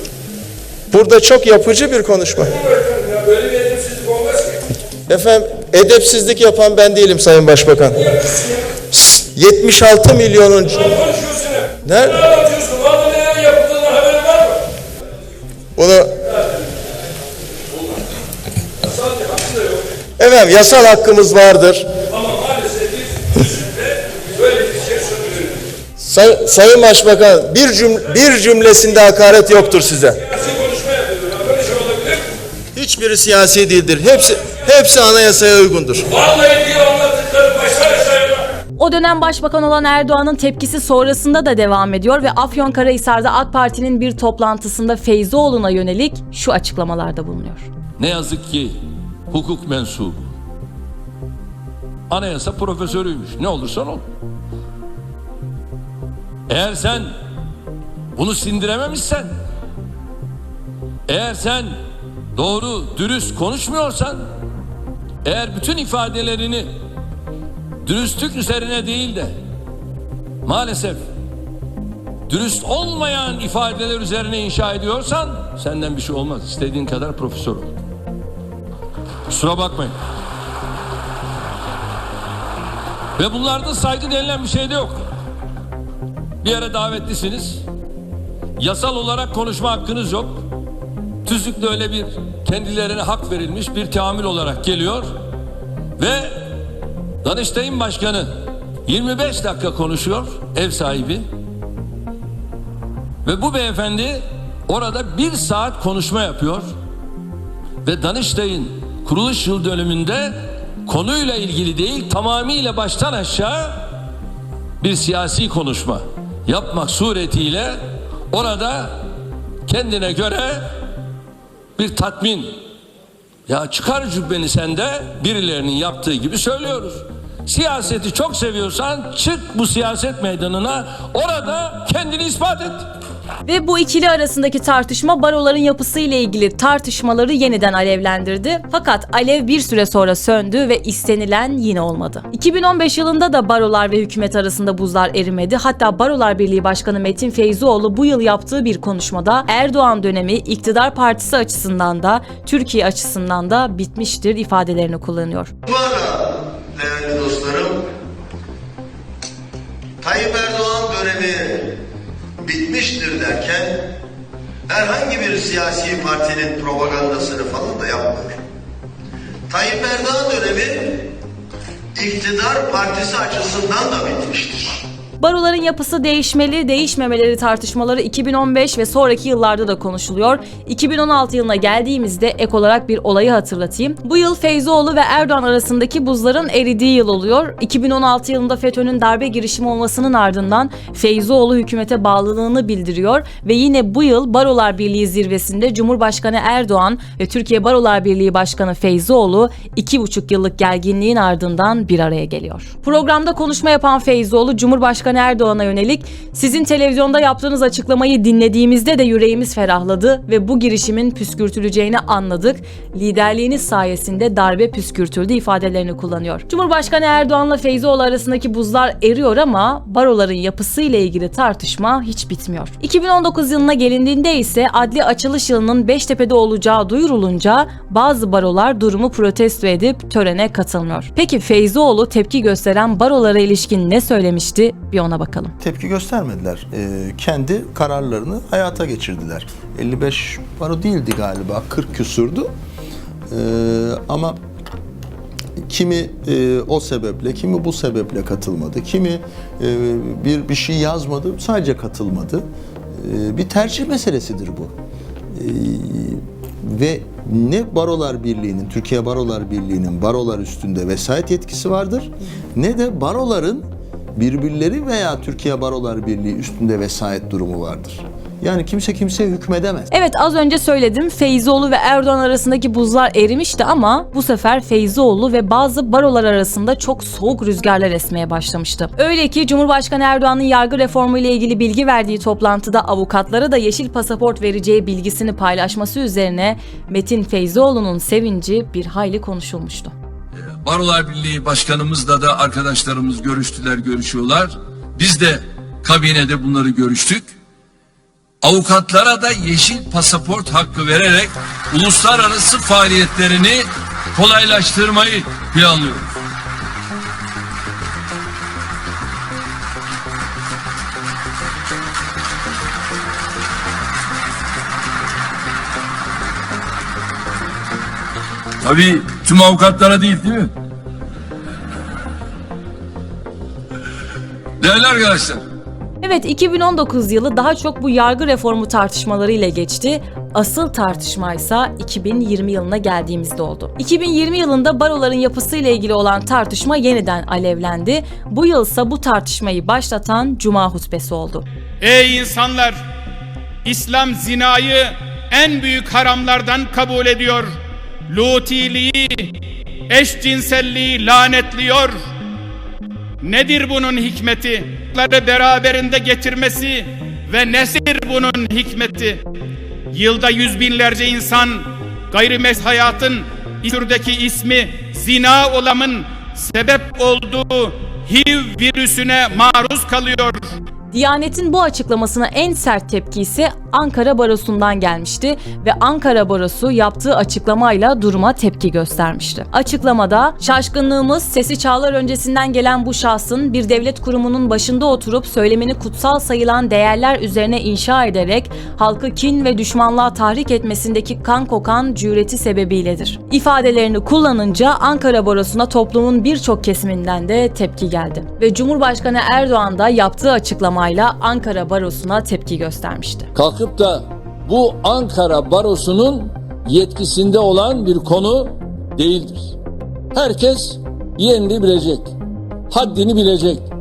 Burada çok yapıcı bir konuşma. Efendim edepsizlik yapan ben değilim Sayın Başbakan. 76 milyonun... Ne? Bunu... Efendim yasal hakkımız vardır. Say, Sayın Başbakan bir, cüm, bir cümlesinde hakaret yoktur size. Hiçbiri siyasi değildir. Hepsi hepsi anayasaya uygundur. Vallahi anlattıkları. O dönem başbakan olan Erdoğan'ın tepkisi sonrasında da devam ediyor ve Afyonkarahisar'da AK Parti'nin bir toplantısında Feyzoğlu'na yönelik şu açıklamalarda bulunuyor. Ne yazık ki hukuk mensubu. Anayasa profesörüymüş. Ne olursan ol. Eğer sen bunu sindirememişsen, eğer sen doğru, dürüst konuşmuyorsan, eğer bütün ifadelerini dürüstlük üzerine değil de maalesef dürüst olmayan ifadeler üzerine inşa ediyorsan senden bir şey olmaz. İstediğin kadar profesör ol. Kusura bakmayın. Ve bunlarda saygı denilen bir şey de yok. Bir yere davetlisiniz. Yasal olarak konuşma hakkınız yok. Tüzükle öyle bir kendilerine hak verilmiş bir teamül olarak geliyor. Ve Danıştay'ın başkanı 25 dakika konuşuyor ev sahibi. Ve bu beyefendi orada bir saat konuşma yapıyor. Ve Danıştay'ın kuruluş yıl dönümünde konuyla ilgili değil tamamıyla baştan aşağı bir siyasi konuşma yapmak suretiyle orada kendine göre bir tatmin ya çıkar cübbeni sen de birilerinin yaptığı gibi söylüyoruz. Siyaseti çok seviyorsan çık bu siyaset meydanına orada kendini ispat et. Ve bu ikili arasındaki tartışma baroların yapısı ile ilgili tartışmaları yeniden alevlendirdi. Fakat alev bir süre sonra söndü ve istenilen yine olmadı. 2015 yılında da barolar ve hükümet arasında buzlar erimedi. Hatta Barolar Birliği Başkanı Metin Feyzoğlu bu yıl yaptığı bir konuşmada Erdoğan dönemi iktidar partisi açısından da Türkiye açısından da bitmiştir ifadelerini kullanıyor. Bu arada değerli dostlarım, Tayyip Erdoğan dönemi bitmiştir derken herhangi bir siyasi partinin propagandasını falan da yapmıyor. Tayyip Erdoğan dönemi iktidar partisi açısından da bitmiştir. Baroların yapısı değişmeli, değişmemeleri tartışmaları 2015 ve sonraki yıllarda da konuşuluyor. 2016 yılına geldiğimizde ek olarak bir olayı hatırlatayım. Bu yıl Feyzoğlu ve Erdoğan arasındaki buzların eridiği yıl oluyor. 2016 yılında FETÖ'nün darbe girişimi olmasının ardından Feyzoğlu hükümete bağlılığını bildiriyor ve yine bu yıl Barolar Birliği zirvesinde Cumhurbaşkanı Erdoğan ve Türkiye Barolar Birliği Başkanı Feyzoğlu iki buçuk yıllık gerginliğin ardından bir araya geliyor. Programda konuşma yapan Feyzoğlu, Cumhurbaşkanı Cumhurbaşkanı Erdoğan'a yönelik sizin televizyonda yaptığınız açıklamayı dinlediğimizde de yüreğimiz ferahladı ve bu girişimin püskürtüleceğini anladık. Liderliğiniz sayesinde darbe püskürtüldü ifadelerini kullanıyor. Cumhurbaşkanı Erdoğan'la Feyzoğlu arasındaki buzlar eriyor ama baroların yapısıyla ilgili tartışma hiç bitmiyor. 2019 yılına gelindiğinde ise adli açılış yılının Beştepe'de olacağı duyurulunca bazı barolar durumu protesto edip törene katılmıyor. Peki Feyzoğlu tepki gösteren barolara ilişkin ne söylemişti? Bir ona bakalım. tepki göstermediler. Ee, kendi kararlarını hayata geçirdiler. 55 baro değildi galiba, 40 küsurdu. Ee, ama kimi e, o sebeple, kimi bu sebeple katılmadı, kimi e, bir bir şey yazmadı, sadece katılmadı. Ee, bir tercih meselesidir bu. Ee, ve ne Barolar Birliği'nin, Türkiye Barolar Birliği'nin barolar üstünde vesayet yetkisi vardır, ne de baroların birbirleri veya Türkiye Barolar Birliği üstünde vesayet durumu vardır. Yani kimse kimseye hükmedemez. Evet az önce söyledim Feyzoğlu ve Erdoğan arasındaki buzlar erimişti ama bu sefer Feyzoğlu ve bazı barolar arasında çok soğuk rüzgarlar esmeye başlamıştı. Öyle ki Cumhurbaşkanı Erdoğan'ın yargı reformu ile ilgili bilgi verdiği toplantıda avukatlara da yeşil pasaport vereceği bilgisini paylaşması üzerine Metin Feyzoğlu'nun sevinci bir hayli konuşulmuştu. Barolar Birliği Başkanımızla da arkadaşlarımız görüştüler, görüşüyorlar. Biz de kabinede bunları görüştük. Avukatlara da yeşil pasaport hakkı vererek uluslararası faaliyetlerini kolaylaştırmayı planlıyoruz. Tabii tüm avukatlara değil değil mi? Değerli arkadaşlar, Evet 2019 yılı daha çok bu yargı reformu tartışmaları ile geçti. Asıl tartışma ise 2020 yılına geldiğimizde oldu. 2020 yılında baroların yapısıyla ilgili olan tartışma yeniden alevlendi. Bu yılsa bu tartışmayı başlatan Cuma hutbesi oldu. Ey insanlar! İslam zinayı en büyük haramlardan kabul ediyor. Lutiliği, eşcinselliği lanetliyor. Nedir bunun hikmeti? Beraberinde getirmesi ve nedir bunun hikmeti? Yılda yüz binlerce insan gayrimeş hayatın türdeki ismi zina olamın sebep olduğu HIV virüsüne maruz kalıyor. Diyanet'in bu açıklamasına en sert tepki ise Ankara Barosu'ndan gelmişti ve Ankara Barosu yaptığı açıklamayla duruma tepki göstermişti. Açıklamada şaşkınlığımız sesi çağlar öncesinden gelen bu şahsın bir devlet kurumunun başında oturup söylemini kutsal sayılan değerler üzerine inşa ederek halkı kin ve düşmanlığa tahrik etmesindeki kan kokan cüreti sebebiyledir. İfadelerini kullanınca Ankara Barosu'na toplumun birçok kesiminden de tepki geldi. Ve Cumhurbaşkanı Erdoğan da yaptığı açıklamayla Ankara Barosu'na tepki göstermişti. kalkıp da bu Ankara Barosu'nun yetkisinde olan bir konu değildir. Herkes yerini bilecek, haddini bilecek.